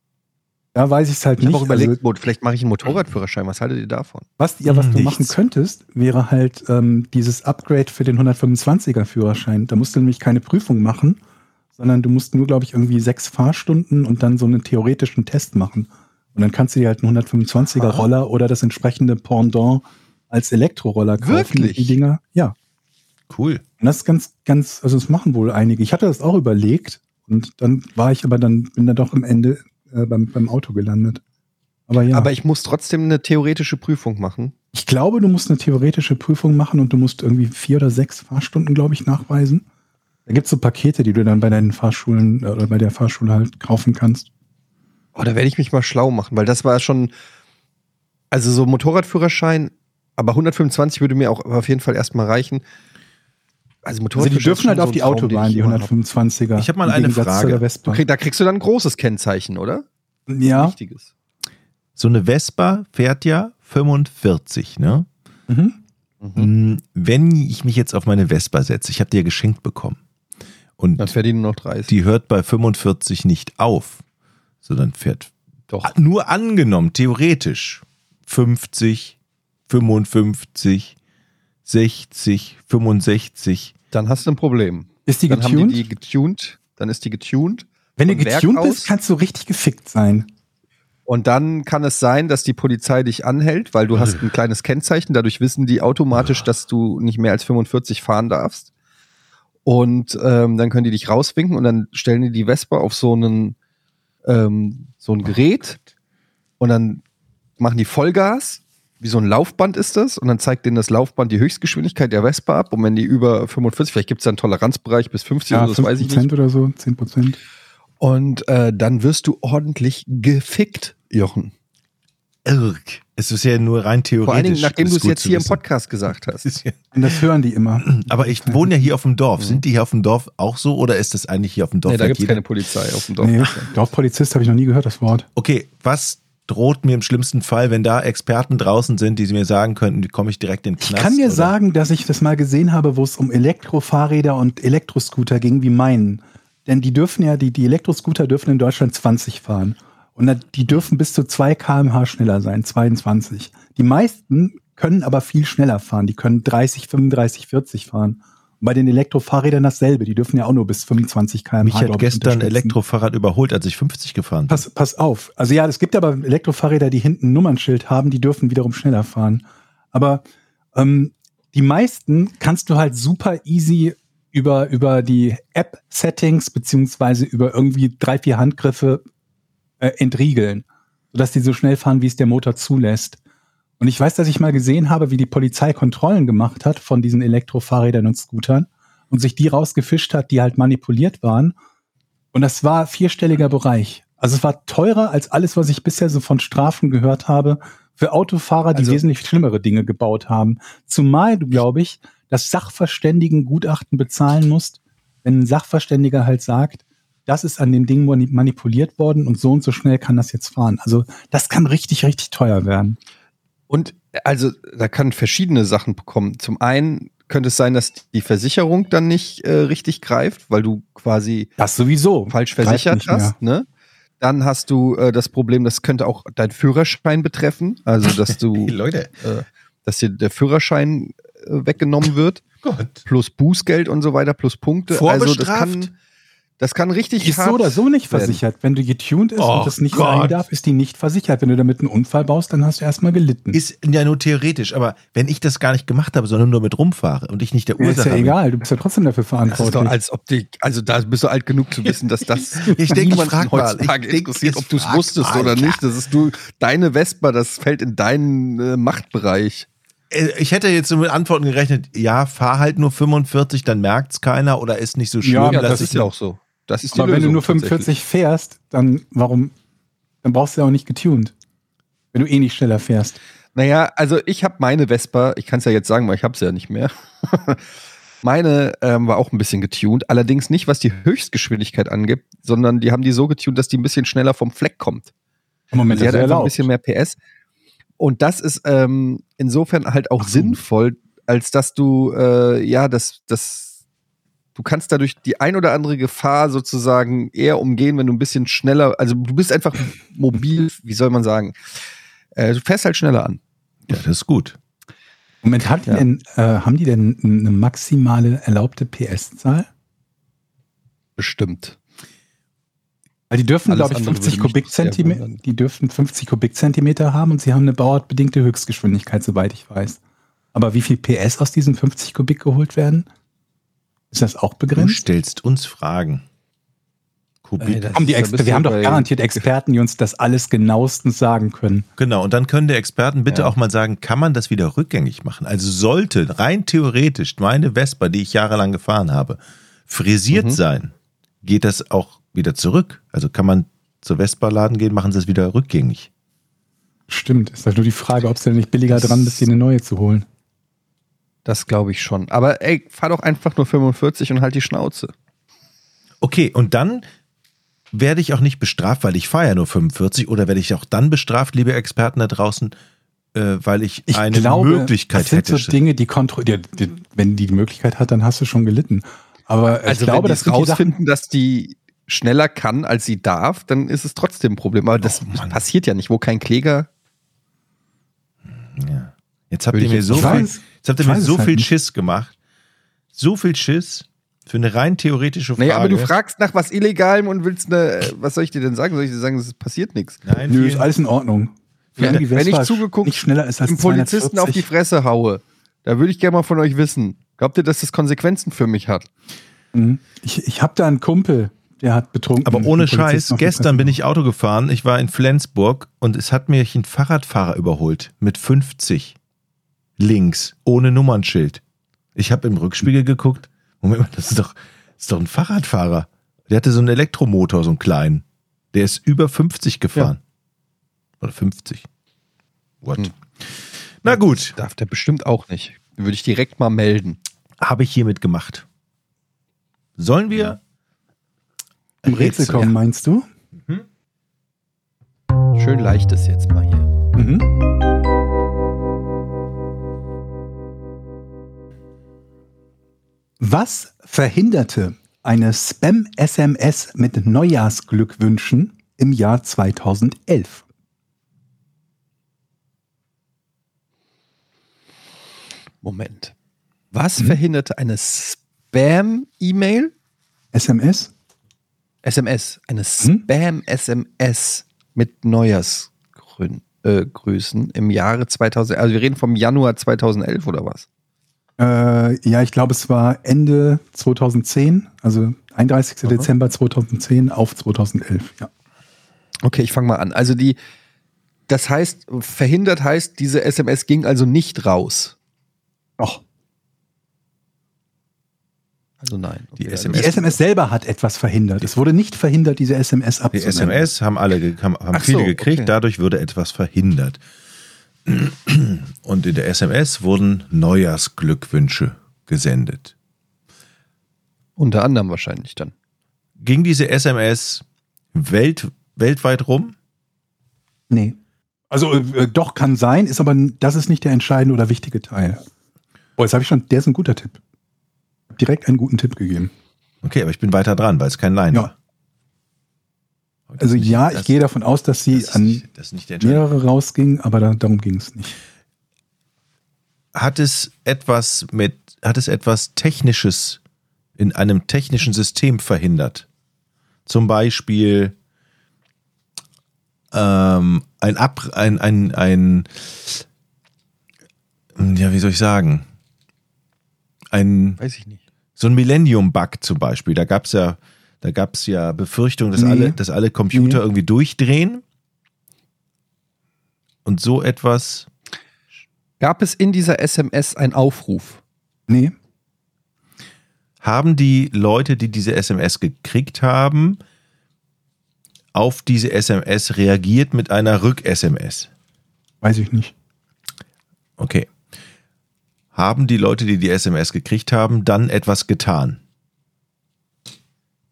Da weiß ich es halt Ich nicht. habe auch Also- überlegt, Mut, vielleicht mache ich einen Motorradführerschein. Was haltet ihr davon? Was, ja, was du Nichts. machen könntest, wäre halt ähm, dieses Upgrade für den 125er Führerschein. Da musst du nämlich keine Prüfung machen, sondern du musst nur, glaube ich, irgendwie sechs Fahrstunden und dann so einen theoretischen Test machen. Und dann kannst du dir halt einen 125er Roller oder das entsprechende Pendant als Elektroroller kaufen. Wirklich? Die Dinger, ja. Cool. Und das ist ganz, ganz, also das machen wohl einige. Ich hatte das auch überlegt und dann war ich aber dann, bin da doch am Ende äh, beim, beim Auto gelandet. Aber ja. Aber ich muss trotzdem eine theoretische Prüfung machen. Ich glaube, du musst eine theoretische Prüfung machen und du musst irgendwie vier oder sechs Fahrstunden, glaube ich, nachweisen. Da gibt's so Pakete, die du dann bei deinen Fahrschulen äh, oder bei der Fahrschule halt kaufen kannst. Oh, da werde ich mich mal schlau machen, weil das war schon, also so Motorradführerschein, aber 125 würde mir auch auf jeden Fall erstmal reichen. Also Also die Motorradführerschein ist dürfen halt schon auf so die ein Traum, Autobahn, den die immer hab. 125er. Ich hab mal Im eine Gegensatz Frage. zu der Du Vespa. krieg, da kriegst du dann ein großes Kennzeichen, oder? Ja, Richtiges. So eine Vespa fährt ja 45, ne? mhm. Hm? Mm, Wenn ich mich jetzt auf meine Vespa setze, ich habe die ja geschenkt bekommen. Und Dann fährt die nur noch 30. die hört bei 45 nicht auf, sondern fährt Doch. Ah, nur angenommen, theoretisch 50, 55, 60, 65. Dann hast du ein Problem. ist die dann haben getuned? die die getuned, dann ist die getuned. Wenn du von Werk getuned aus. bist, kannst du richtig gefickt sein. Und dann kann es sein, dass die Polizei dich anhält, weil du hast ein kleines Kennzeichen. Dadurch wissen die automatisch, dass du nicht mehr als 45 fahren darfst. Und ähm, dann können die dich rauswinken und dann stellen die die Vespa auf so einen ähm, so ein Gerät und dann machen die Vollgas. Wie so ein Laufband ist das und dann zeigt denen das Laufband die Höchstgeschwindigkeit der Vespa ab und wenn die über 45, vielleicht gibt es da einen Toleranzbereich bis 50 oder so, das weiß ich nicht. oder so, 10 Prozent. Und äh, dann wirst du ordentlich gefickt, Jochen. Irk. Es ist ja nur rein theoretisch. Vor allen Dingen, nachdem ist du es gut jetzt zu hier im wissen. Podcast gesagt Es hast. ist ja- Und das hören die immer. Aber ich wohne ja hier auf dem Dorf. Sind die hier auf dem Dorf auch so oder ist das eigentlich hier auf dem Dorf? Nee, da fährt gibt es jeder- keine Polizei auf dem Dorf. Nee, Dorfpolizist habe ich noch nie gehört, das Wort. Okay, was droht mir im schlimmsten Fall, wenn da Experten draußen sind, die mir sagen könnten, wie komme ich direkt in den Ich Knast? kann dir oder- sagen, dass ich das mal gesehen habe, wo es um Elektrofahrräder und Elektroscooter ging, wie meinen. Denn die dürfen ja, die, die Elektroscooter dürfen in Deutschland 20 fahren. Und da- die dürfen bis zu 2 km/h schneller sein, 22. Die meisten können aber viel schneller fahren. Die können 30, 35, 40 fahren. Bei den Elektrofahrrädern dasselbe. Die dürfen ja auch nur bis 25 km/h. Mich hat glaub ich, gestern ein unterstützen. Elektrofahrrad überholt, als ich 50 gefahren bin. Pass, pass auf. Also ja, es gibt aber Elektrofahrräder, die hinten ein Nummernschild haben, die dürfen wiederum schneller fahren. Aber ähm, die meisten kannst du halt super easy über, über die App-Settings beziehungsweise über irgendwie drei, vier Handgriffe äh, entriegeln, sodass die so schnell fahren, wie es der Motor zulässt. Und ich weiß, dass ich mal gesehen habe, wie die Polizei Kontrollen gemacht hat von diesen Elektrofahrrädern und Scootern und sich die rausgefischt hat, die halt manipuliert waren. Und das war vierstelliger Bereich. Also es war teurer als alles, was ich bisher so von Strafen gehört habe für Autofahrer, die Also- wesentlich schlimmere Dinge gebaut haben. Zumal du, glaube ich, das Sachverständigengutachten bezahlen musst, wenn ein Sachverständiger halt sagt, das ist an dem Ding mani- manipuliert worden und so und so schnell kann das jetzt fahren. Also das kann richtig, richtig teuer werden. Und also da kann verschiedene Sachen bekommen. Zum einen könnte es sein, dass die Versicherung dann nicht äh, richtig greift, weil du quasi Das sowieso. falsch Greift versichert nicht mehr. hast, ne? Dann hast du äh, das Problem, das könnte auch deinen Führerschein betreffen, also dass du, Leute. äh, dass dir der Führerschein äh, weggenommen wird, Gott. plus Bußgeld und so weiter, plus Punkte. Also das Vorbestraft? kann, das kann richtig Die ist so oder so nicht versichert. Wenn du getuned ist Och und das nicht sein Gott. darf, ist die nicht versichert. Wenn du damit einen Unfall baust, dann hast du erstmal gelitten. Ist ja nur theoretisch, aber wenn ich das gar nicht gemacht habe, sondern nur mit rumfahre und ich nicht der Mir ist Ursache ja bin. egal, du bist ja trotzdem dafür Das ist doch, verantwortlich. als ob die, also da bist du alt genug zu wissen, dass das Ich denke, niemanden frag mal. heutzutage Ich denke, interessiert, jetzt ob du es frag wusstest mal, oder ja. nicht. Das ist du, deine Vespa, das fällt in deinen äh, Machtbereich. Äh, Ich hätte jetzt so mit Antworten gerechnet, ja, fahr halt nur 45, dann merkt's keiner oder ist nicht so schlimm. Ja, lass ich auch so. Das ist die Aber wenn du Lösung nur tatsächlich. 45 fährst, dann warum? Dann brauchst du ja auch nicht getuned. Wenn du eh nicht schneller fährst. Naja, also ich habe meine Vespa, ich kann es ja jetzt sagen, weil ich habe es ja nicht mehr. meine ähm, war auch ein bisschen getuned, allerdings nicht, was die Höchstgeschwindigkeit angibt, sondern die haben die so getuned, dass die ein bisschen schneller vom Fleck kommt. Moment, Also Sie hat ja einfach ein erlaubt. bisschen mehr PS. Und das ist ähm, insofern halt auch sinnvoll, als dass du, äh, ja, das, das, du kannst dadurch die ein oder andere Gefahr sozusagen eher umgehen, wenn du ein bisschen schneller, also du bist einfach mobil, wie soll man sagen, äh, du fährst halt schneller an. Ja, das ist gut. Moment, hat die Ja. denn, äh, haben die denn eine maximale erlaubte PS-Zahl? Bestimmt. Weil die dürfen, Alles glaube ich, andere 50 würde mich sehr Kubikzentimeter, wundern. die dürfen 50 Kubikzentimeter haben und sie haben eine bauartbedingte Höchstgeschwindigkeit, soweit ich weiß. Aber wie viel PS aus diesen 50 Kubik geholt werden? Ist das auch Du begrenzt? stellst uns Fragen. Kubik. das- Haben die Da bist Exper du wir haben doch bei- garantiert Experten, die uns das alles genauestens sagen können. Genau, und dann können die Experten bitte auch mal sagen, kann man das wieder rückgängig machen? Also sollte rein theoretisch meine Vespa, die ich jahrelang gefahren habe, Mhm. frisiert sein, geht das auch wieder zurück? Also kann man zur Vespa-Laden gehen, machen sie es wieder rückgängig? Stimmt, ist halt nur die Frage, ob es denn nicht billiger Das- dran ist, dir eine neue zu holen. Das glaube ich schon. Aber ey, fahr doch einfach nur 45 und halt die Schnauze. Okay, und dann werde ich auch nicht bestraft, weil ich fahre ja nur 45 oder werde ich auch dann bestraft, liebe Experten da draußen, äh, weil ich, Ich eine glaube, Möglichkeit das sind hätte. so Dinge, die kontrollieren. Wenn die die Möglichkeit hat, dann hast du schon gelitten. Aber ich glaube, Also, wenn das die rausfinden, dass die schneller kann, als sie darf, dann ist es trotzdem ein Problem. Aber das Oh, Mann. passiert ja nicht, wo kein Kläger. Ja. Jetzt habt ihr ich mir jetzt- so Ich viel, weiß. jetzt habt ihr Ich mir weiß so es halt viel nicht. Schiss gemacht. So viel Schiss für eine rein theoretische Frage. Naja, aber du fragst nach was Illegalem und willst eine. äh, Was soll ich dir denn sagen? Soll ich dir sagen, es passiert nichts? Nein, Nö, viel, ist alles in Ordnung. Wenn- die wenn Vespa ich zugeguckt nicht schneller ist als Einen Polizisten auf die 240. Fresse haue. Da würde ich gerne mal von euch wissen. Glaubt ihr, dass das Konsequenzen für mich hat? Mhm. Ich, ich habe da einen Kumpel, der hat betrunken. aber ohne den Polizisten Scheiß, auf die gestern Fresse bin ich Auto gefahren, ich war in Flensburg und es hat mich ein Fahrradfahrer überholt mit 50 links ohne Nummernschild. Ich habe im Rückspiegel geguckt, Moment mal, das ist doch das ist doch ein Fahrradfahrer. Der hatte so einen Elektromotor, so einen kleinen. Der ist über 50 gefahren. Oder 50. What? Hm. Na gut, Darf der bestimmt auch nicht. Würde ich direkt mal melden. habe ich hiermit gemacht. Sollen wir Äh, Im Rätsel kommen, Ja. meinst du? Schön leichtes jetzt mal hier. Mhm. Was verhinderte eine Spam-SMS mit Neujahrsglückwünschen im Jahr 2011? Mhm. Moment. Was verhinderte eine Spam-E-Mail? SMS? SMS. Eine Spam-SMS mit Neujahrsgrüßen äh, Grüßen im Jahre 2000. Also wir reden vom Januar 2011 oder was? Äh, ja, ich glaube, es war Ende 2010, also 31. Dezember 2010 auf 2011. Ja. Okay, ich fange mal an. Also die, das heißt, verhindert heißt, diese SMS ging also nicht raus. Doch. Also nein. Die Okay, SMS Die SMS selber hat etwas verhindert. Es wurde nicht verhindert, diese SMS Die abzunehmen. SMS haben alle ge- haben, haben Ach viele so, gekriegt, okay. dadurch würde etwas verhindert. Und in der SMS wurden Neujahrsglückwünsche gesendet. Unter anderem wahrscheinlich dann. Ging diese SMS welt, weltweit rum? Nee. Also äh, doch kann sein, ist aber n- das ist nicht der entscheidende oder wichtige Teil. Oh, jetzt habe ich schon, der ist ein guter Tipp. Hab Direkt einen guten Tipp gegeben. Okay, aber ich bin weiter dran, weil es kein Nein Ja. war. Aber das Also ist nicht- ja, ich das- gehe davon aus, dass sie das ist an nicht- das ist nicht der entscheidende mehrere rausging, aber da, darum ging es nicht. hat es etwas mit, hat es etwas Technisches in einem technischen System verhindert? Zum Beispiel ähm, ein Ab, ein, ein, ein, ja, wie soll ich sagen? Ein, Weiß ich nicht. so ein Millennium-Bug zum Beispiel. Da gab es ja, da gab's ja Befürchtungen, dass, Nee. alle, dass alle Computer Nee. irgendwie durchdrehen. Und so etwas Gab es in dieser SMS einen Aufruf? Nee, haben die Leute, die diese SMS gekriegt haben, auf diese SMS reagiert mit einer Rück-SMS. weiß ich nicht. Okay. Haben die Leute, die die SMS gekriegt haben, dann etwas getan?